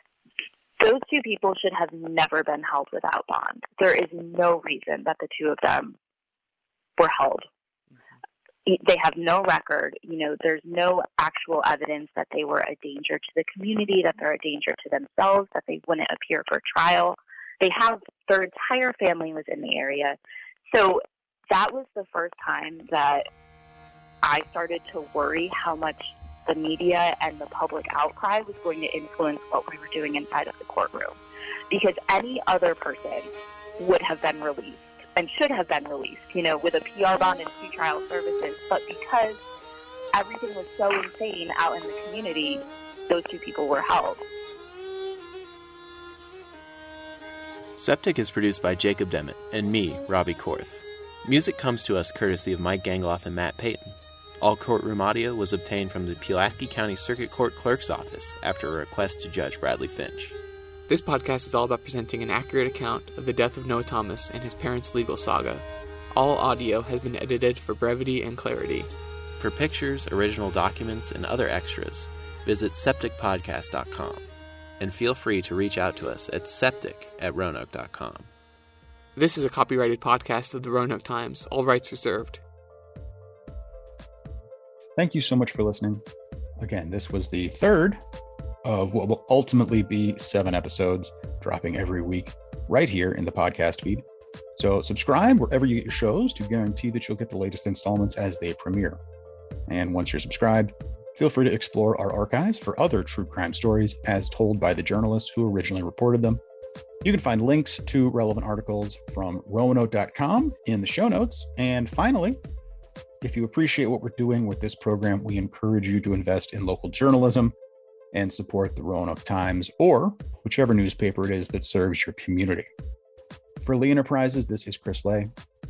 those two people should have never been held without bond. There is no reason that the two of them were held. They have no record. You know, there's no actual evidence that they were a danger to the community, that they're a danger to themselves, that they wouldn't appear for trial. They have their entire family was in the area. So that was the first time that I started to worry how much the media and the public outcry was going to influence what we were doing inside of the courtroom. Because any other person would have been released and should have been released, you know, with a PR bond and pretrial services. But because everything was so insane out in the community, those two people were held. Septic is produced by Jacob Demmitt and me, Robbie Korth. Music comes to us courtesy of Mike Gangloff and Matt Payton. All courtroom audio was obtained from the Pulaski County Circuit Court Clerk's Office after a request to Judge Bradley Finch. This podcast is all about presenting an accurate account of the death of Noah Thomas and his parents' legal saga. All audio has been edited for brevity and clarity. For pictures, original documents, and other extras, visit septicpodcast.com and feel free to reach out to us at septic at roanoke.com. This is a copyrighted podcast of the Roanoke Times, all rights reserved. Thank you so much for listening. Again, this was the third of what will ultimately be seven episodes dropping every week right here in the podcast feed. So subscribe wherever you get your shows to guarantee that you'll get the latest installments as they premiere. And once you're subscribed, feel free to explore our archives for other true crime stories as told by the journalists who originally reported them. You can find links to relevant articles from roanoke.com in the show notes. And finally, if you appreciate what we're doing with this program, we encourage you to invest in local journalism and support the Roanoke Times or whichever newspaper it is that serves your community. For Lee Enterprises, this is Chris Lay.